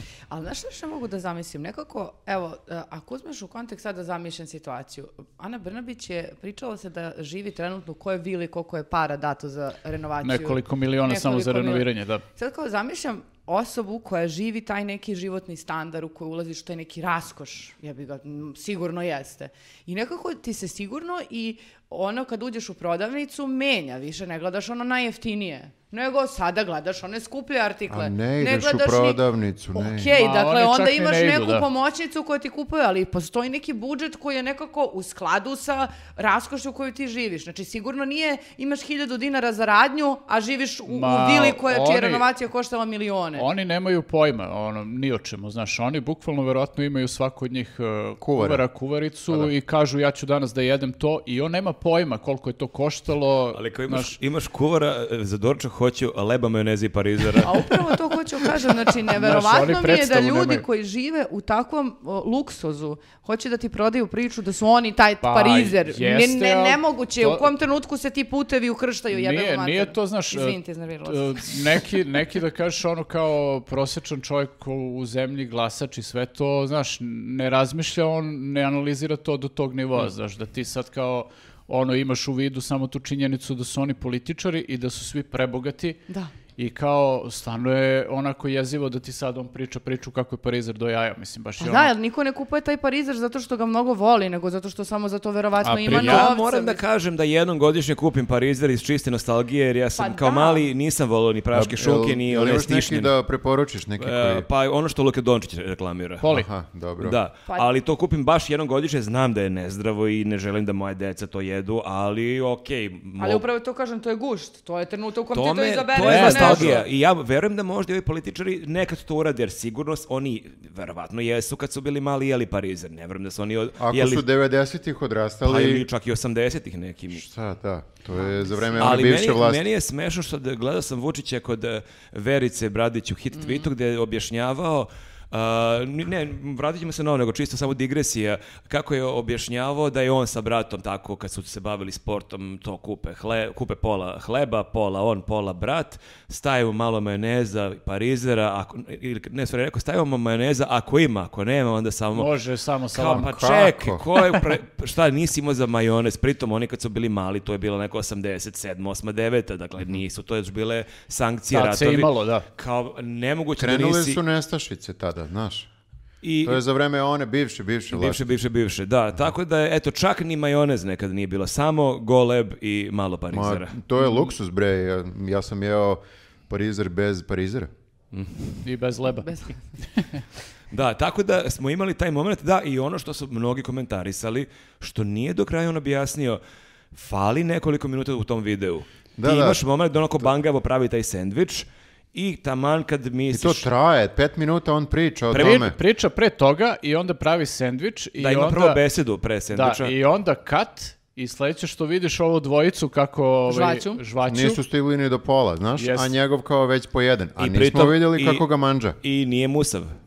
Ali znaš šta što mogu da zamislim? Nekako, evo, e, ako uzmeš u kontekst sada zamišljam situaciju. Ana Brnabić je pričala se da živi trenutno u kojoj vili, koliko je para dato za renovaciju. Nekoliko miliona samo za Znači, Nekoliko miliona. renoviranje, da. Sad kao zamišljam osobu koja živi taj neki životni standard u koji ulaziš, taj neki raskoš, ja bi ga, m, sigurno jeste. I nekako ti se sigurno i ono kad uđeš u prodavnicu menja, više ne gledaš ono najjeftinije. Nego sada gledaš one skuplje artikle. A ne ideš u gledaš ni- prodavnicu, ne. Okej, Ma, dakle, oni čak onda ni imaš ne idu, neku da. pomoćnicu koja ti kupuje, ali postoji neki budžet koji je nekako u skladu sa raskošću u kojoj ti živiš. Znači, sigurno nije, imaš hiljadu dinara za radnju, a živiš u, u Ma, vili koja čija je oni- renovacija koštala milione. Oni nemaju pojma, ono, ni o čemu, znaš, oni bukvalno verovatno imaju svako od njih uh, Kuvara. kuvara, kuvaricu Pa i kažu ja ću danas da jedem to i on nema pojma koliko je to koštalo, Ali ako znaš, imaš, imaš kuvara e, za doručak, hoću leba, majoneza i parizera. A upravo to hoću kažem, znači neverovatno oni mi je da predstavu ljudi nemaju. koji žive u takvom o, luksuzu hoće da ti prodaju priču da su oni taj Pa, parizer. jeste, ne, ne, ali nemoguće, to- u kom trenutku se ti putevi ukrštaju, jebe Nije, mu nije mater. to, znaš, e, Izvinite, iznervirala sam. t- neki, neki da kažeš ono kao prosječan čovjek u u zemlji, glasač i sve to, znaš, ne razmišlja on, ne analizira to do tog Mm. nivoa, znaš, da ti sad kao ono imaš u vidu samo tu činjenicu da su oni političari i da su svi prebogati Da. i kao stvarno je onako jezivo da ti sad on priča priču kako je Parizer do jaja, mislim baš Pa je da, ono- jer niko ne kupuje taj parizer zato što ga mnogo voli, nego zato što samo zato verovatno A ima pri- novca. Ja moram da mislim. kažem da jednom godišnje kupim parizer iz čiste nostalgije, jer ja sam Pa kao da. mali nisam volio ni praške šunke, Pa, Jel- ni jel one imaš neki stišnjene. da preporučiš neki koji... E, pa ono što Luka Dončić reklamira. Voli. Aha, dobro. Da, Pa- ali to kupim baš jednom godišnje, znam da je nezdravo i ne želim da moje deca to jedu, ali okej. mo- Ali upravo to kažem, to je gušt, to je trenutak u kom to ti to pa me, izabereš. to je za nešto. nostalgija i ja verujem da možda i ovi političari nekad to urade, jer sigurno s- oni, verovatno jesu kad su bili mali jeli parizer, ne verujem da su oni od, Ako jeli, su 90-ih pa odrastali, ili čak i 80-ih nekim. šta, da, to je za vreme one Ali meni, bivše vlasti. meni je smešno što da gledao sam Vučića kod e, Verice Bradić u hit tweetu gdje je objašnjavao a, ni- ne, vratit ćemo se na ovo, nego čisto samo digresija, kako je objašnjavao da je on sa bratom tako, kad su se bavili sportom, to kupe, hle, kupe pola hleba, pola on, pola brat, stavimo malo majoneza, parizera, ako, ili, ne, sorry, rekao, stavimo majoneza ako ima, ako nema, onda samo... Može samo sa Kao, pa čekaj, ko je pre- pa šta nisi imao za majonez, pritom oni kad su bili mali, to je bilo neko 87, 8, 9, dakle nisu, to je još bile sankcije Mhm. Tad se ratovi. imalo, da. Kao nemoguće da Krenule nisi... su nestašice tada, znaš. I, To je za vreme one bivše, bivše vlasti. Bivše, bivše, bivše, da. Tako da, je, eto, čak ni majonez nekad nije bila. Samo goleb i malo Ma, parizera. to je luksus, bre. Ja, ja sam jeo parizer bez parizera. I bez leba. Bez- Da, tako da smo imali taj moment, da, i ono što su mnogi komentarisali, što nije do kraja on objasnio, fali nekoliko minuta u tom videu. Da, Ti da. imaš moment da onako bangavo pravi taj sendvič i taman kad I to misliš... traje, pet minuta on priča o Pri- tome. priča pre toga i onda pravi sendvič i da ima onda... prvo besedu pre Da, sendviča. i onda kat i sledeće što vidiš ovu dvojicu kako... ovaj, Žvaću. žvaću. Nisu stigli ni do pola, znaš, Yes. a njegov kao već po jedan. A I nismo pritom- vidjeli i- kako ga manđa. I nije musav.